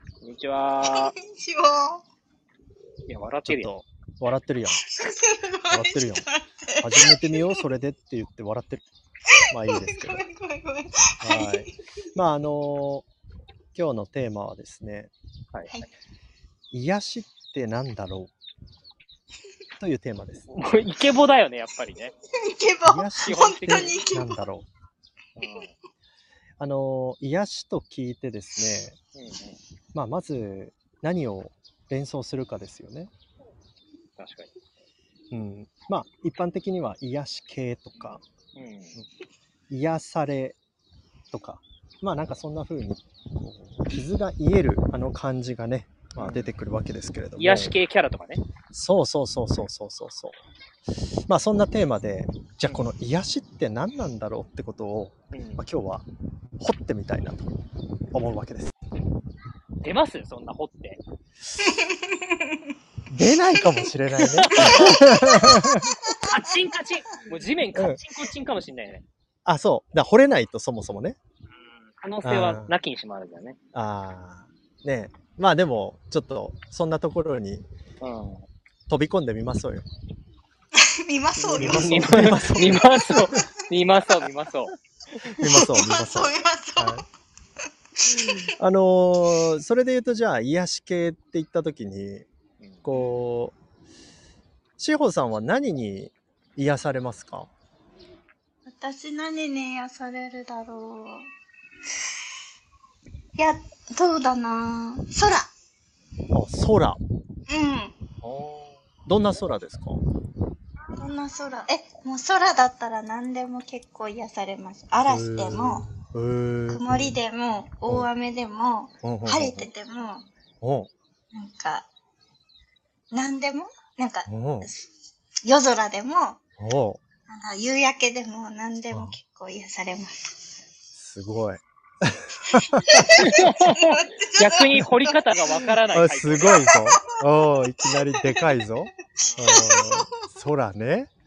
こんにちは。こんにちは。いや、笑っちてょっるよ。と、笑ってるやん。笑ってるよ始めてみよ う、それでって言って笑ってる。まあいいですけどご。めんごめんごめん。は。はいまああのー今日のテーマはですね、はいはい癒しってなんだろうというテーマ です。もうイケボだよね、やっぱりね。イケボ。癒し基本っ的てになんだろううんあのー癒しと聞いてですね、うんうんまあまず何を連想するかですよね。確かうん。まあ一般的には癒し系とか、に。うん癒されとか、まあなんかそんな風に、こう傷が癒えるあの感じがね、まあ出てくるわけですけれども。癒し系キャラとかね。そうそうそうそうそうそうそう。まあそんなテーマで、じゃあこの癒しって何なんだろうってことを、うんまあ、今日は掘ってみたいなと思うわけです。出ますそんな掘って。出ないかもしれないね。カチンカチンもう地面カチンコチンかもしんないね。 あ、そう。だから掘れないとそもそもね。可能性はなきにしもあらずだね。ああ、ねえ。まあでも、ちょっとそんなところにうん。飛び込んでみましょうよ。見まそう見よま。そう。見見まそうまそう。見まそう。見まそう。見見まそう。ましょう、見見まましょそうう。見まそう。はいあのーそれで言うとじゃあ癒し系って言った時にうんこう志保さんは何に癒されますか私何に癒されるだろう。いや、そうだな。空。あ空うどんな空ですかん。こんな空。え、もう空だったら何でも結構癒されます。嵐でも、曇曇りでも、大雨でも、晴れてても、なんおか、何でもなんか、お夜空でも、おあ夕焼けでも何でも結構癒されます。すごい 逆に掘り方がわからないあ回答。すごいぞおーいきなりでかいぞおー空ね